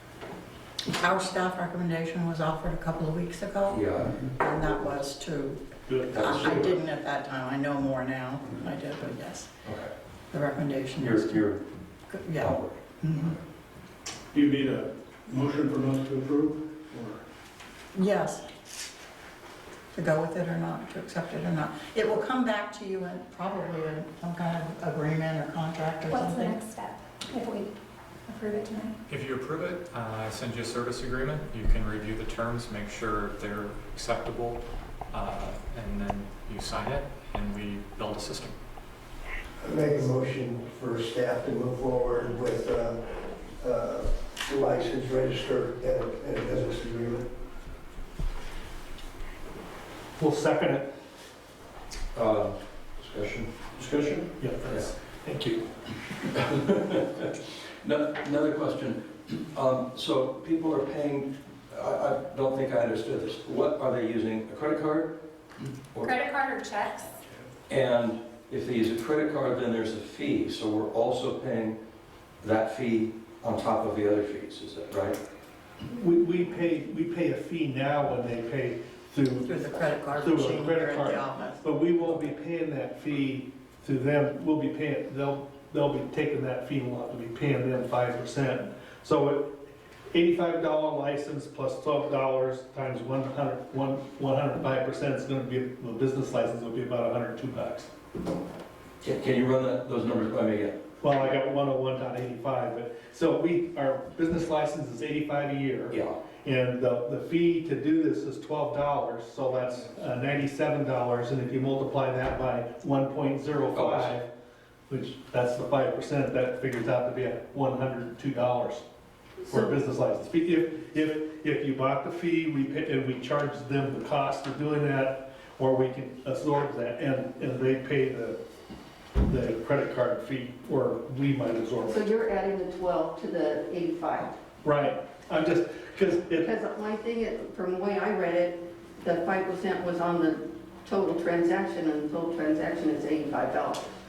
Our staff recommendation was offered a couple of weeks ago, Yeah. and that was to, Good. I I didn't at that time, I know more now than I did, but yes, Okay. the recommendation was Your, to, your yeah. homework. mhm. Do you need a motion from us to approve? or- Yes. To go with it or not, to accept it or not. It will come back to you in probably in some kind of agreement or contract or What's the something. next step if we approve it tonight? If you approve it, uh, I send you a service agreement. You can review the terms, make sure they're acceptable, uh, and then you sign it, and we build a system. I make a motion for staff to move forward with uh, uh, the license register and a- and a business agreement. We'll second it. Uh, Discussion? Discussion? Yeah, thanks. Thank you. No- Another question. Um, So people are paying, I, I don't think I understood this. What, are they using a credit card? Or- Credit card or checks? And if they use a credit card, then there's a fee, so we're also paying that fee on top of the other fees, is that right? We, we pay, we pay a fee now when they pay through, Through the credit card Through a machine credit here at card. the office. but we won't be paying that fee through them, we'll be paying, they'll, they'll be taking that fee, and we'll have to be paying them five percent. So it- eighty-five dollar license plus twelve dollars times one hundred, one, one hundred and five percent is gonna be, the business license will be about hundred and two bucks. Can can you run that- those numbers by me again? Well, I got one oh one dot eighty-five, but, so we, our business license is eighty-five a year. Yeah. And the, the fee to do this is twelve dollars, so that's uh, ninety-seven dollars, and if you multiply that by one point zero five, which, that's the five percent, that figures out to be at one hundred and two dollars for a So, business license fee. If, if, if you bought the fee, we, pay- and we charge them the cost of doing that, or we can absorb that, and, and they pay the, the credit card fee, or we might absorb so it. you're adding the 12 to the 85? Right, I'm just, because it, Because my thing, is, from the way I read it, the 5% was on the total transaction, and the total transaction is $85.